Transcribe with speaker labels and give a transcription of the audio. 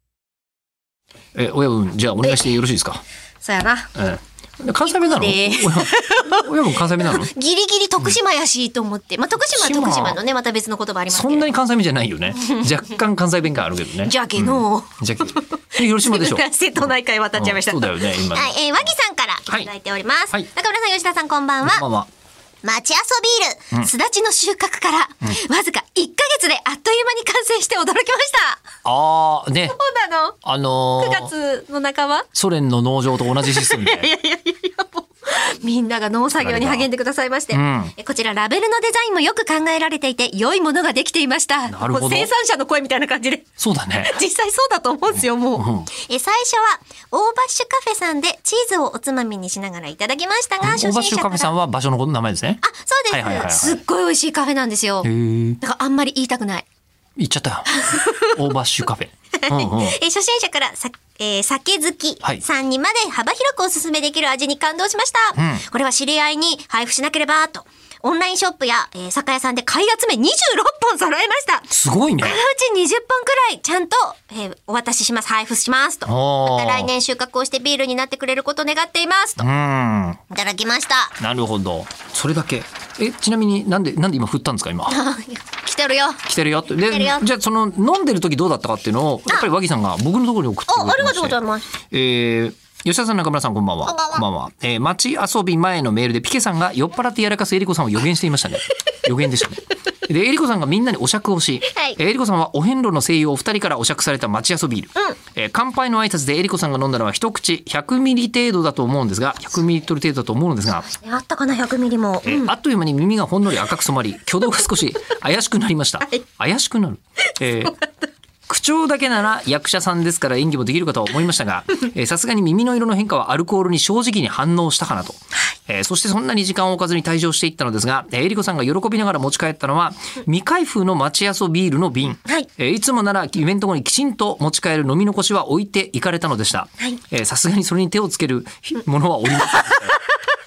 Speaker 1: え親分じゃあお願いしてよろしいですか、
Speaker 2: そうやな。
Speaker 1: ええ、関西弁なの
Speaker 2: い
Speaker 1: 親
Speaker 2: いね
Speaker 1: 分親分関西弁なの
Speaker 2: ギリギリ徳島やしと思って。まあ、徳島は
Speaker 1: 島
Speaker 2: 徳島のね、また別の言葉あります
Speaker 1: そ
Speaker 2: け
Speaker 1: ん
Speaker 2: ど。
Speaker 1: なに関西弁じゃないよね若干関西弁があるけどね
Speaker 2: じゃけのう、
Speaker 1: じゃえ広島で しょ
Speaker 2: 瀬戸内海渡っちゃいました。
Speaker 1: うんそうだよね今ね
Speaker 2: はい、えー、和木さんからいただいております。
Speaker 1: はいはい
Speaker 2: 中村さん、吉田さん、こんばん
Speaker 1: まあ
Speaker 2: は。
Speaker 1: まあ
Speaker 2: 町遊びール、すだちの収穫から、わずか1ヶ月であっという間に完成して驚きました。
Speaker 1: あーね
Speaker 2: そうなの
Speaker 1: あのー
Speaker 2: ?9 月の半ば
Speaker 1: ソ連の農場と同じシステム
Speaker 2: い
Speaker 1: で
Speaker 2: やいやいやいやもうみんなが農作業に励んでくださいまして、
Speaker 1: ん
Speaker 2: えこちらラベルのデザインもよく考えられていて良いものができていました
Speaker 1: なるほど
Speaker 2: もう生産者の声みたいな感じで
Speaker 1: そうだね
Speaker 2: 実際そうだと思うんですよもう、え最初はオーバッシュカフェさんでチーズをおつまみにしながらいただきました
Speaker 1: オ
Speaker 2: が初
Speaker 1: ーバッ
Speaker 2: 心
Speaker 1: シ
Speaker 2: 者
Speaker 1: ュカ
Speaker 2: か
Speaker 1: フ
Speaker 2: ら
Speaker 1: ェさんは場所のこと名前ですね
Speaker 2: あそうです、
Speaker 1: はいはいはいはい
Speaker 2: すっごい美味しいカフェなんですよ
Speaker 1: へえ
Speaker 2: だからあんまり言いたくない
Speaker 1: 行っちゃったよオーバッシュカフェうんうん
Speaker 2: えー初心者からさ、えー酒好き
Speaker 1: はい
Speaker 2: さんにまで幅広くおすすめできる味に感動しました、
Speaker 1: うん
Speaker 2: これは知り合いに配布しなければとオンラインショップや、えー酒屋さんで買い集め26本揃えました
Speaker 1: すごいね
Speaker 2: このうち20本くらいちゃんと、えーお渡しします配布しますと
Speaker 1: お
Speaker 2: ま
Speaker 1: ー
Speaker 2: た来年収穫をしてビールになってくれることを願っていますと
Speaker 1: うんな
Speaker 2: いただきました
Speaker 1: るほどそれだけえちなみになんでなんで今振ったんですか今
Speaker 2: 来てるよ
Speaker 1: 来てるよって。で
Speaker 2: てるよ、
Speaker 1: じゃあその飲んでる時どうだったかっていうのを、やっぱり和木さんが僕のところに送ってくれて
Speaker 2: おありがとうござい
Speaker 1: ま
Speaker 2: ます
Speaker 1: して。えー吉田さん、中村さん、こんばんは。
Speaker 2: こんばんは
Speaker 1: えー街遊び前のメールで、ピケさんが酔っ払ってやらかすエリコさんを予言していま したね。予言でしたね。で、エリコさんがみんなにお釈をし、
Speaker 2: はい
Speaker 1: えーエリコさんはお遍路の西洋お二人からお釈された街遊びビール。
Speaker 2: うん
Speaker 1: えー乾杯の挨拶でエリコさんが飲んだのは一口100ミリ程度だと思うんですが、100ミリリットル程度だと思うんですが、
Speaker 2: えあったかな100ミリも、
Speaker 1: えーあっという間に耳がほんのり赤く染まり挙動が少し怪しくなりました、怪しくなる、えー口調だけなら役者さんですから演技もできるかとは思いましたがえーさすがに耳の色の変化はアルコールに正直に反応したかなと、えーそしてそんなに時間を置かずに退場していったのですが、えーえりこさんが喜びながら持ち帰ったのは未開封の町やそビールの瓶、
Speaker 2: はい
Speaker 1: えーいつもならイベント後にきちんと持ち帰る飲み残しは置いていかれたのでした
Speaker 2: はい
Speaker 1: えーさすがにそれに手をつけるものはおりません